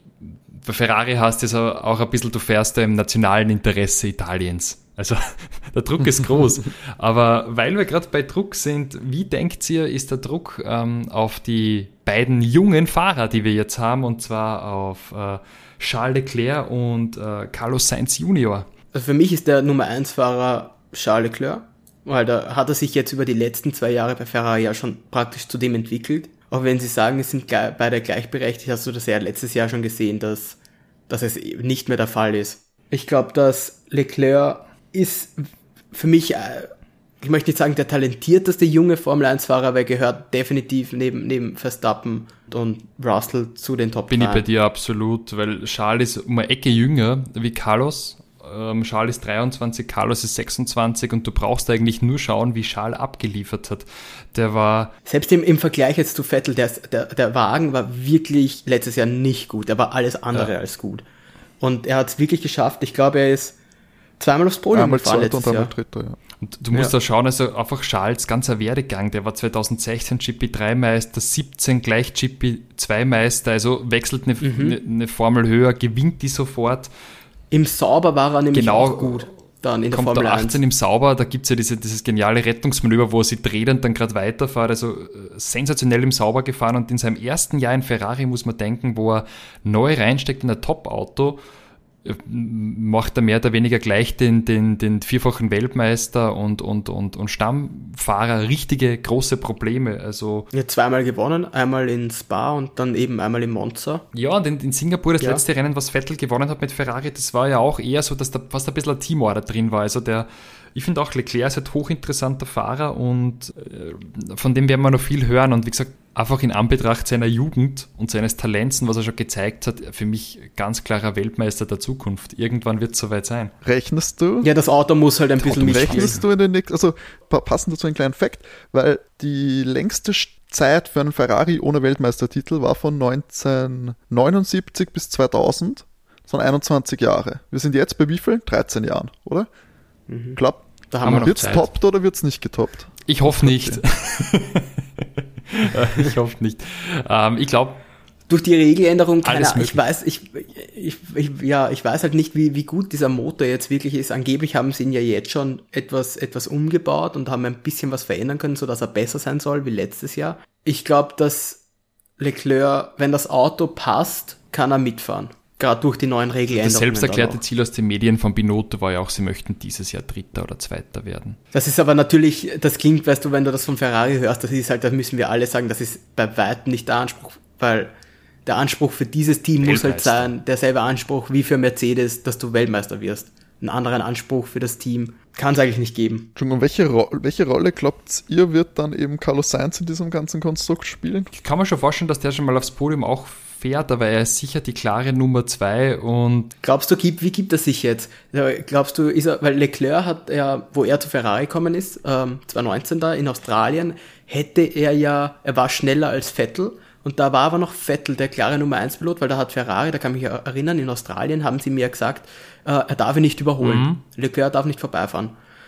bei Ferrari hast du es auch ein bisschen, du fährst da im nationalen Interesse Italiens. Also der Druck ist groß. Aber weil wir gerade bei Druck sind, wie denkt ihr, ist der Druck ähm, auf die beiden jungen Fahrer, die wir jetzt haben, und zwar auf äh, Charles Leclerc und äh, Carlos Sainz Junior? Also für mich ist der Nummer 1 Fahrer Charles Leclerc weil da hat er sich jetzt über die letzten zwei Jahre bei Ferrari ja schon praktisch zu dem entwickelt. Auch wenn sie sagen, es sind beide gleichberechtigt, hast du das ja letztes Jahr schon gesehen, dass, dass es nicht mehr der Fall ist. Ich glaube, dass Leclerc ist für mich äh, ich möchte nicht sagen, der talentierteste junge Formel 1-Fahrer, aber er gehört definitiv neben, neben Verstappen und Russell zu den Top Bin ich bei dir absolut, weil Charles ist um eine Ecke jünger wie Carlos. Ähm, Charles ist 23, Carlos ist 26 und du brauchst eigentlich nur schauen, wie Charles abgeliefert hat. Der war. Selbst im, im Vergleich jetzt zu Vettel, der, der, der Wagen war wirklich letztes Jahr nicht gut. Er war alles andere ja. als gut. Und er hat es wirklich geschafft. Ich glaube, er ist zweimal aufs Podium einmal gefahren letztes und einmal Dritter, ja. Und du musst ja. da schauen, also einfach Charles ganzer Werdegang, der war 2016 GP3-Meister, 17 gleich GP2-Meister, also wechselt eine, mhm. eine, eine, Formel höher, gewinnt die sofort. Im Sauber war er nämlich genau, auch gut. Dann in der kommt Formel 18 1. im Sauber, da gibt es ja diese, dieses geniale Rettungsmanöver, wo er sie dreht und dann gerade weiterfährt. Also äh, sensationell im Sauber gefahren und in seinem ersten Jahr in Ferrari muss man denken, wo er neu reinsteckt in ein Top-Auto macht er mehr oder weniger gleich den, den, den vierfachen Weltmeister und, und, und, und Stammfahrer richtige große Probleme. Also ja, zweimal gewonnen, einmal in Spa und dann eben einmal in Monza. Ja, und in, in Singapur das ja. letzte Rennen, was Vettel gewonnen hat mit Ferrari, das war ja auch eher so, dass da fast ein bisschen ein Teamorder drin war. Also der ich finde auch Leclerc ist ein hochinteressanter Fahrer und äh, von dem werden wir noch viel hören. Und wie gesagt, einfach in Anbetracht seiner Jugend und seines Talents und was er schon gezeigt hat, für mich ganz klarer Weltmeister der Zukunft. Irgendwann wird es soweit sein. Rechnest du? Ja, das Auto muss halt ein bisschen mitspielen. Rechnest du in den nächsten, also passend dazu einen kleinen Fakt, weil die längste Zeit für einen Ferrari ohne Weltmeistertitel war von 1979 bis 2000. Das waren 21 Jahre. Wir sind jetzt bei wie viel? 13 Jahren, oder? Mhm. Klappt da haben wir Wird es toppt oder wird es nicht getoppt? Ich hoffe nicht. ich hoffe nicht. Ähm, ich glaube, durch die Regeländerung, keine Ahnung, ich weiß, ich, ich, ich, ja, ich weiß halt nicht, wie, wie gut dieser Motor jetzt wirklich ist. Angeblich haben sie ihn ja jetzt schon etwas, etwas umgebaut und haben ein bisschen was verändern können, so dass er besser sein soll wie letztes Jahr. Ich glaube, dass Leclerc, wenn das Auto passt, kann er mitfahren gerade durch die neuen Regeländerungen. Das selbst erklärte Ziel aus den Medien von Binotto war ja auch, sie möchten dieses Jahr Dritter oder Zweiter werden. Das ist aber natürlich, das klingt, weißt du, wenn du das von Ferrari hörst, das ist halt, das müssen wir alle sagen, das ist bei weitem nicht der Anspruch, weil der Anspruch für dieses Team muss halt sein, derselbe Anspruch wie für Mercedes, dass du Weltmeister wirst. Einen anderen Anspruch für das Team kann es eigentlich nicht geben. Entschuldigung, welche, Ro welche Rolle glaubt ihr, wird dann eben Carlos Sainz in diesem ganzen Konstrukt spielen? Ich kann mir schon vorstellen, dass der schon mal aufs Podium auch fährt, aber er ist sicher die klare Nummer zwei und. Glaubst du, wie gibt er sich jetzt? Glaubst du, ist er, weil Leclerc hat ja, wo er zu Ferrari gekommen ist, ähm, 2019 da in Australien, hätte er ja, er war schneller als Vettel und da war aber noch Vettel der klare Nummer 1 Pilot, weil da hat Ferrari, da kann ich mich erinnern, in Australien haben sie mir gesagt, äh, er darf ihn nicht überholen. Mhm. Leclerc darf nicht vorbeifahren.